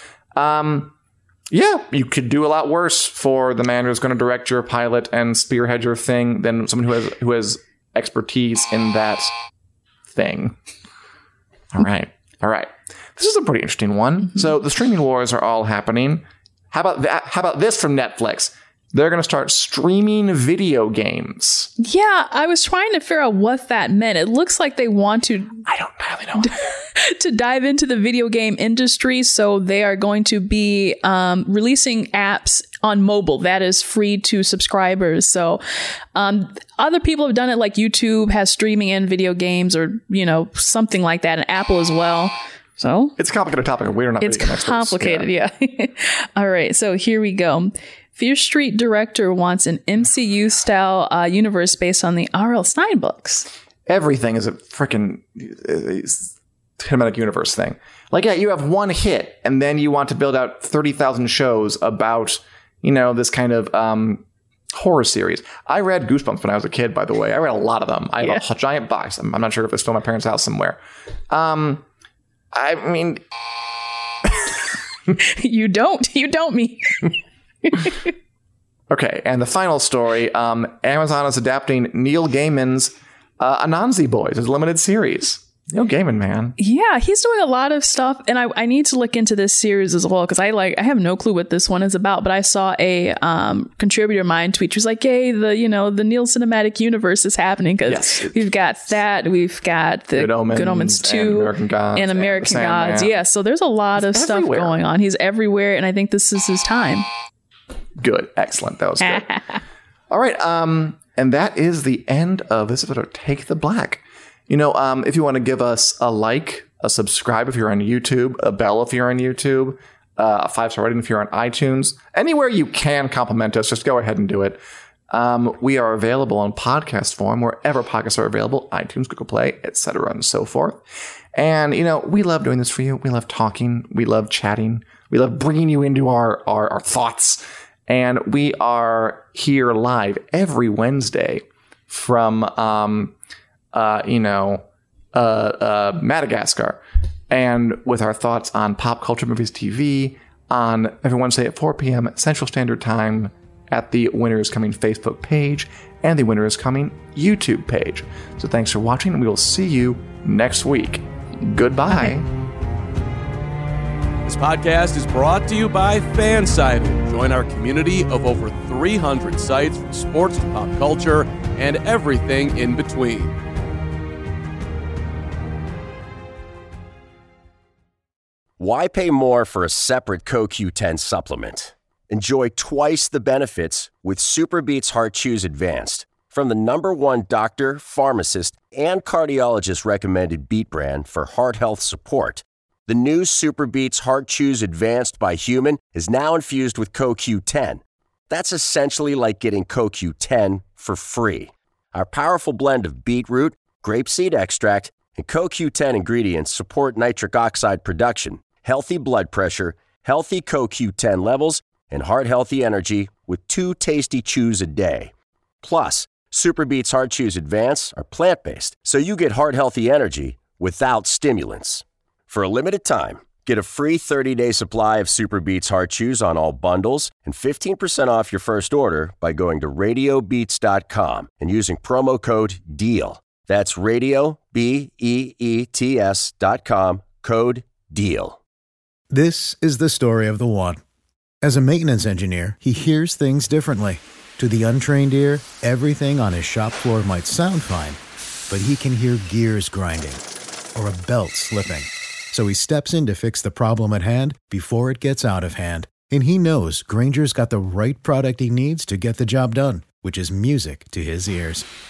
Um, yeah, you could do a lot worse for the man who's going to direct your pilot and spearhead your thing than someone who has who has expertise in that thing. All right, all right. This is a pretty interesting one. So the streaming wars are all happening. How about that? How about this from Netflix? They're going to start streaming video games. Yeah, I was trying to figure out what that meant. It looks like they want to I don't entirely know. to dive into the video game industry, so they are going to be um, releasing apps on mobile that is free to subscribers. So um, other people have done it, like YouTube has streaming in video games, or you know something like that, and Apple as well. So it's a complicated topic. We're not. it's video game experts. complicated, yeah. All right, so here we go. Fear Street director wants an MCU style uh, universe based on the R.L. Stine books. everything is a freaking uh, cinematic universe thing. Like, yeah, you have one hit, and then you want to build out thirty thousand shows about, you know, this kind of um, horror series. I read Goosebumps when I was a kid. By the way, I read a lot of them. I have a giant box. I'm, I'm not sure if it's still in my parents' house somewhere. Um, I mean, You don't, you don't mean. okay. And the final story: um, Amazon is adapting Neil Gaiman's uh, Anansi Boys as a limited series. Neil Gaiman, man. Yeah, he's doing a lot of stuff, and I, I need to look into this series as well because I like I have no clue what this one is about. But I saw a um, contributor of mine tweet, she was like, "Hey, the you know the Neil cinematic universe is happening because Yes. we've got that, we've got the Good Omens and two, American Gods and and American Sandman. Gods. Yeah, so there's a lot of stuff everywhere. going on. He's everywhere, and I think this is his time. Good. Excellent. That was good. All right. Um, and that is the end of this episode of Take the Black. You know, um, if you want to give us a like, a subscribe if you're on YouTube, a bell if you're on YouTube, uh, a five star rating if you're on iTunes, anywhere you can compliment us, just go ahead and do it. Um, we are available on podcast form wherever podcasts are available, iTunes, Google Play, etc., and so forth. And you know, we love doing this for you. We love talking. We love chatting. We love bringing you into our our, our thoughts. And we are here live every Wednesday from um, uh, you know uh, uh, Madagascar, and with our thoughts on pop culture, movies, TV, on every Wednesday at 4 p.m. Central Standard Time at the Winter is Coming Facebook page and the Winter is Coming YouTube page. So thanks for watching, and we will see you next week. Goodbye. This podcast is brought to you by Fansided. Join our community of over 300 sites from sports to pop culture and everything in between. Why pay more for a separate CoQ10 supplement? Enjoy twice the benefits with SuperBeets Heart Chews Advanced from the number one doctor, pharmacist, and cardiologist recommended beet brand for heart health support. The new SuperBeets Heart Chews Advanced by Human is now infused with CoQ10. That's essentially like getting CoQ10 for free. Our powerful blend of beetroot, grapeseed extract, and CoQ10 ingredients support nitric oxide production, healthy blood pressure, healthy CoQ10 levels, and heart healthy energy with two tasty chews a day. Plus, SuperBeats Heart Chews Advance are plant based, so you get heart healthy energy without stimulants. For a limited time, get a free 30 day supply of SuperBeets Heart Chews on all bundles and 15% off your first order by going to radiobeets.com and using promo code DEAL. That's radio, B E E T S dot com, code DEAL. This is the story of the one. As a maintenance engineer, he hears things differently. To the untrained ear, everything on his shop floor might sound fine, but he can hear gears grinding or a belt slipping. So he steps in to fix the problem at hand before it gets out of hand. And he knows Grainger's got the right product he needs to get the job done, which is music to his ears.